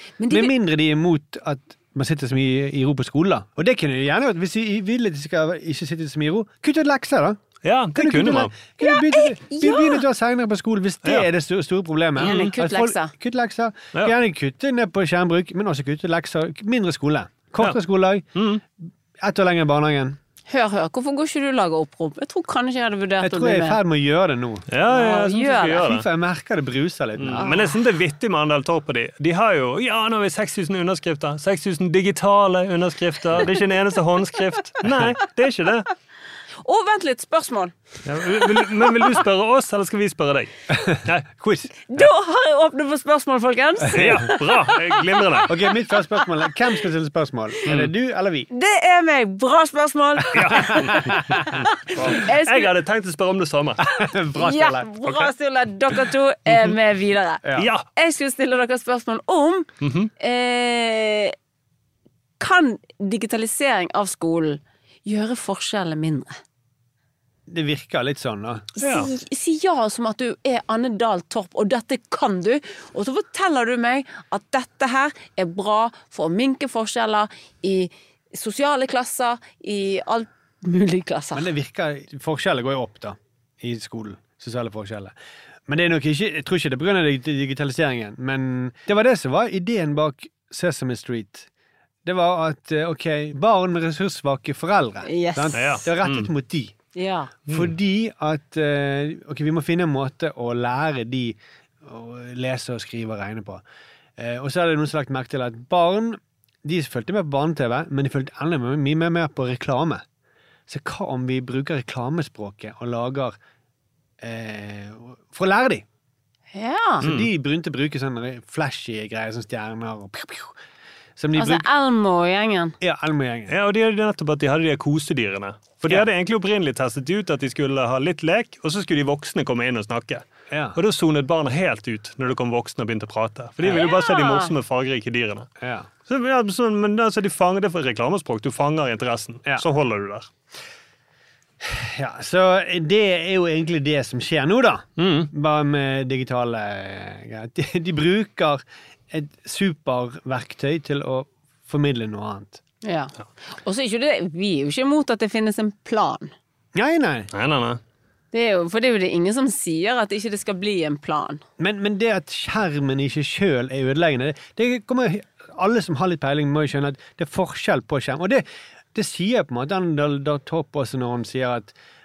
Men de, Med mindre de er imot at man sitter så mye i ro på skolen. da. Og det kunne de gjerne vært hvis de vil at de skal ikke sitte så mye i ro. Kutt ut lekser, da. Ja, det Kan kunne man. le- ja, du begynne, ja. begynne å senere på skolen hvis det Ja. er det store, problemet? Enig, kutt lekser. Kutt lekser. Ja. Gjerne kutte ned på skjermbruk, men også kutte lekser. Mindre skole. Kortere Ja. skoledag. Mm. Ett år lenger i barnehagen. hør, hør. Hvorfor går ikke du og lager opprop? Jeg tror kanskje jeg hadde vurdert Jeg å bli med. jeg er i med. ferd med å gjøre det nå. Ja, ja, jeg synes gjør skal det. det. jeg merker det bruser litt. nå. Men jeg synes det er vittig med Andal Torp og de. De har jo ja, nå har vi 6000 underskrifter. 6000 digitale underskrifter. Det er ikke en eneste håndskrift. Nei, det er ikke det. Å, vent litt. Spørsmål. Ja, vil, men vil du spørre oss, eller skal vi spørre deg? Nei. Quiz. Da har jeg åpnet for spørsmål, folkens. Ja, bra. Glimrende. Ok, Mitt første spørsmål er hvem skal stille spørsmål? Er Mm. det du eller vi? Det er meg. Bra spørsmål. Jeg Jeg skulle- hadde tenkt å spørre om det samme. Bra Ja, bra stille. Dere to er med videre. Ja. Jeg skulle stille dere spørsmål om Mhm. eh, Kan digitalisering av skolen gjøre forskjellene mindre? Det virker litt sånn, da. Ja. Si, si ja som at du er Anne Dahl Torp, og dette kan du. Og så forteller du meg at dette her er bra for å minke forskjeller i sosiale klasser, i alt mulig klasser. Men det virker Forskjeller går jo opp, da. I skolen. Sosiale forskjeller. Men det er nok ikke Jeg tror ikke det er av digitaliseringen. Men det var det som var ideen bak Sesame Street. Det var at eh, ok, barn med ressurssvake foreldre Yes. sant? Det var rettet Mm. mot de. Ja. Fordi at eh, Ok, vi må finne en måte å lære de å lese og skrive og regne på. Eh, og så er det noen som har lagt merke til at barn de fulgte med på barne-TV, men de fulgte enda mye mer med på reklame. Så hva om vi bruker reklamespråket og lager eh, For å lære dem! ja. Så de begynte å bruke sånne flashy greier som stjerner og pju, pju, Som de Altså bruk... Elmo og gjengen. Ja, Elmo-gjengen. Ja, og de hadde nettopp at de hadde de kosedyrene. For de Ja. hadde egentlig opprinnelig testet ut at de skulle ha litt lek, og så skulle de voksne komme inn og snakke. Ja. Og da sonet barna helt ut når det kom voksne og begynte å prate. For de ville jo bare se de morsomme, fargerike dyrene. Ja. Så, ja, så, men altså, de fanger det for reklamespråk. Du fanger interessen. Ja. Så holder du der. ja. Så det er jo egentlig det som skjer nå, da. Mm. Bare med digitale eh, greier. De, de bruker et superverktøy til å formidle noe annet. Ja. Og så er ikke det Vi er jo ikke imot at det finnes en plan. Nei, nei. Nei, nei, nei. Det er jo, for det er jo det ingen som sier at ikke det skal bli en plan. Men, men det at skjermen ikke sjøl er ødeleggende, det, det kommer Alle som har litt peiling, må jo skjønne at det er forskjell på skjerm. Og det, det sier på en måte Andal Torp også når han sier at